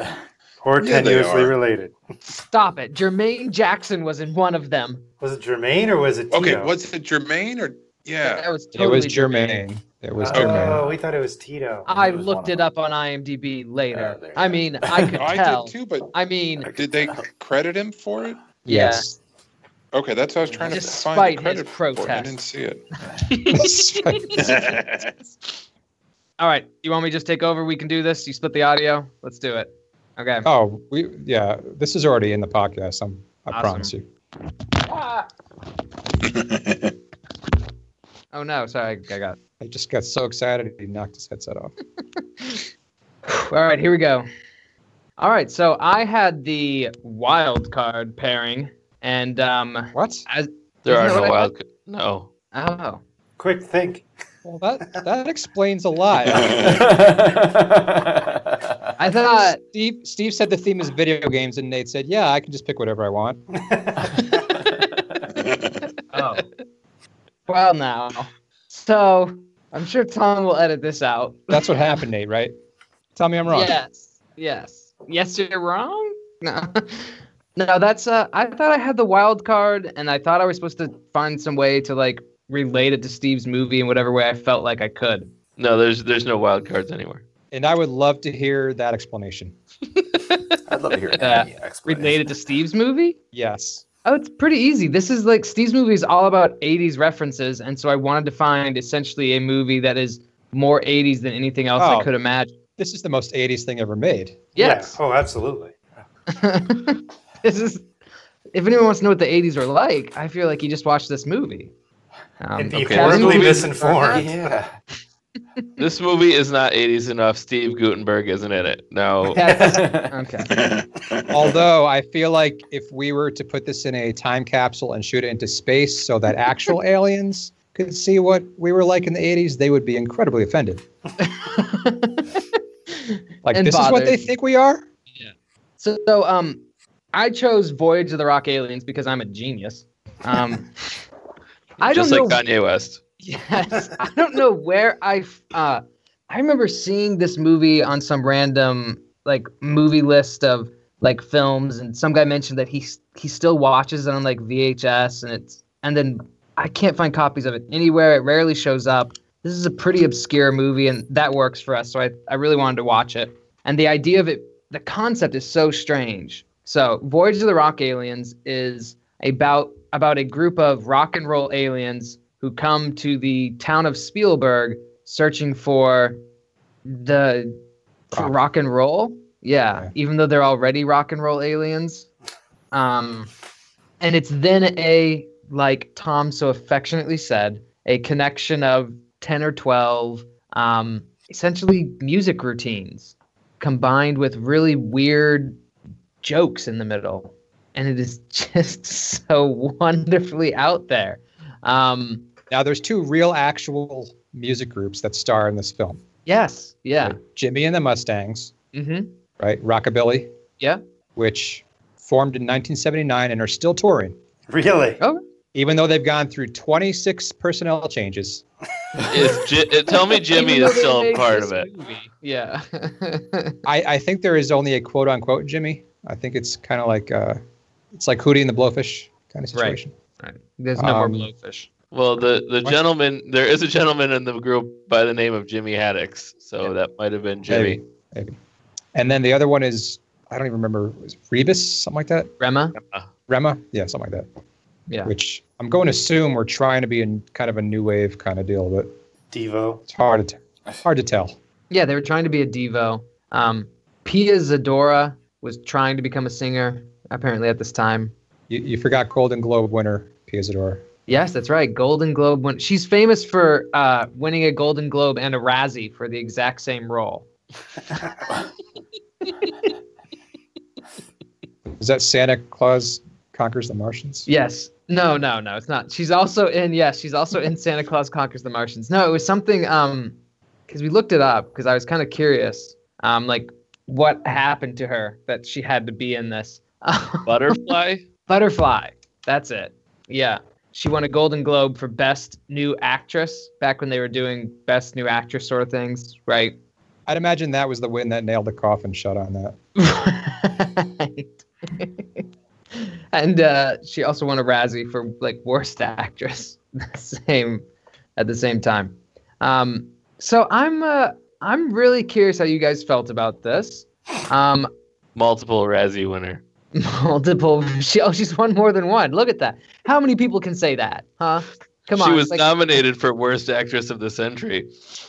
Or Yeah, they tenuously are. related. Stop it. Jermaine Jackson was in one of them. Was it Jermaine or was it Tito? Okay, was it Jermaine or yeah? That was It totally was Jermaine. It was Jermaine. Oh, we thought it was Tito. I It was looked one of it up on IMDb later. Oh, there you I go. mean, I could I tell. did too, but I mean, did they credit him for it? Yes. Okay, that's what I was trying to Despite find his the credit for it. I protest. didn't see it. all right. You want me to just take over? We can do this. You split the audio. Let's do it. Okay. Oh, we yeah. This is already in the podcast. I'm, I Awesome. promise you. Oh no, sorry, I I got. I just got so excited he knocked his headset off. All right, here we go. All right, so I had the wild card pairing, and um, What? There Isn't are that no what I wild. ca- No. oh, Quick think. Well, that that explains a lot. I thought Steve Steve said the theme is video games, and Nate said, "Yeah, I can just pick whatever I want." Oh. well, now. So I'm sure Tom will edit this out. That's what happened, Nate. Right? Tell me I'm wrong. Yes. Yes. Yes, you're wrong. No. No, that's uh I thought I had the wild card and I thought I was supposed to find some way to like relate it to Steve's movie in whatever way I felt like I could. No, there's there's no wild cards anywhere. And I would love to hear that explanation. I'd love to hear Yeah. any explanation. Relate it to Steve's movie? Yes. Oh, it's pretty easy. This is like Steve's movie is all about 80s references and so I wanted to find essentially a movie that is more 80s than anything else Oh. I could imagine. This is the most '80s thing ever made. Yes. Yeah. Oh, absolutely. this is if anyone wants to know what the 80s were like i feel like you just watched this movie um, and be okay, this horribly movie- misinformed. Yeah. This movie is not 80s enough. Steve Gutenberg isn't in it. No. that's- okay Although I feel like if we were to put this in a time capsule and shoot it into space so that actual aliens could see what we were like in the 80s, they would be incredibly offended. Like, And this is what they bothered. think we are? so, so um i chose voyage of the rock aliens because i'm a genius um i don't Just know like Kanye West. yes i don't know where i f- uh i remember seeing this movie on some random like movie list of like films and some guy mentioned that he s- he still watches it on like vhs and it's and then i can't find copies of it anywhere it rarely shows up this is a pretty obscure movie and that works for us so i, I really wanted to watch it and the idea of it the concept is so strange so voyage of the rock aliens is about about a group of rock and roll aliens who come to the town of spielberg searching for the for Rock. rock and roll yeah Okay. even though they're already rock and roll aliens um and it's then a like tom so affectionately said a connection of 10 or 12 um, essentially music routines combined with really weird jokes in the middle and it is just so wonderfully out there um, Now, there's two real, actual music groups that star in this film yes yeah Jimmy and the Mustangs, mm-hmm. right? Rockabilly. Yeah. Which formed in 1979 and are still touring, Really? even though they've gone through 26 personnel changes. Is Ji- uh, tell me Jimmy Even though is they still a made part this of it. movie, yeah I, I think there is only a quote unquote Jimmy. I think it's kind of like uh, it's like Hootie and the Blowfish kind of Right. situation. there's no Um, more blowfish Well, the the What? gentleman there is a gentleman in the group by the name of Jimmy Haddix, so that might have been Jimmy. Maybe, maybe. And then the other one is I don't even remember was it Rebus something like that. rema Rema, yeah, something like that. yeah Which I'm going to assume we're trying to be in kind of a new wave kind of deal, but Devo. it's hard to t- hard to tell. Yeah, they were trying to be a Devo. Um, Pia Zadora was trying to become a singer, apparently, at this time. You, you forgot Golden Globe winner Piazzador. Yes, that's right. Golden Globe win. She's famous for uh, winning a Golden Globe and a Razzie for the exact same role. Is that Santa Claus conquers the Martians? Yes. No, no, no, it's not. She's also in, yes, she's also in Santa Claus Conquers the Martians. No, it was something, um, because we looked it up because I was kind of curious, um, like what happened to her that she had to be in this. Butterfly? Butterfly. That's it. Yeah. She won a Golden Globe for Best New Actress back when they were doing Best New Actress sort of things, right? I'd imagine that was the win that nailed the coffin shut on that. Right. and uh, she also won a Razzie for like Worst Actress, the same at the same time. Um, so I'm uh, I'm really curious how you guys felt about this. Um, Multiple Razzie winner. multiple. She, oh, she's won more than one. Look at that. How many people can say that? Huh? Come on. she it's was like- nominated for worst actress of the century.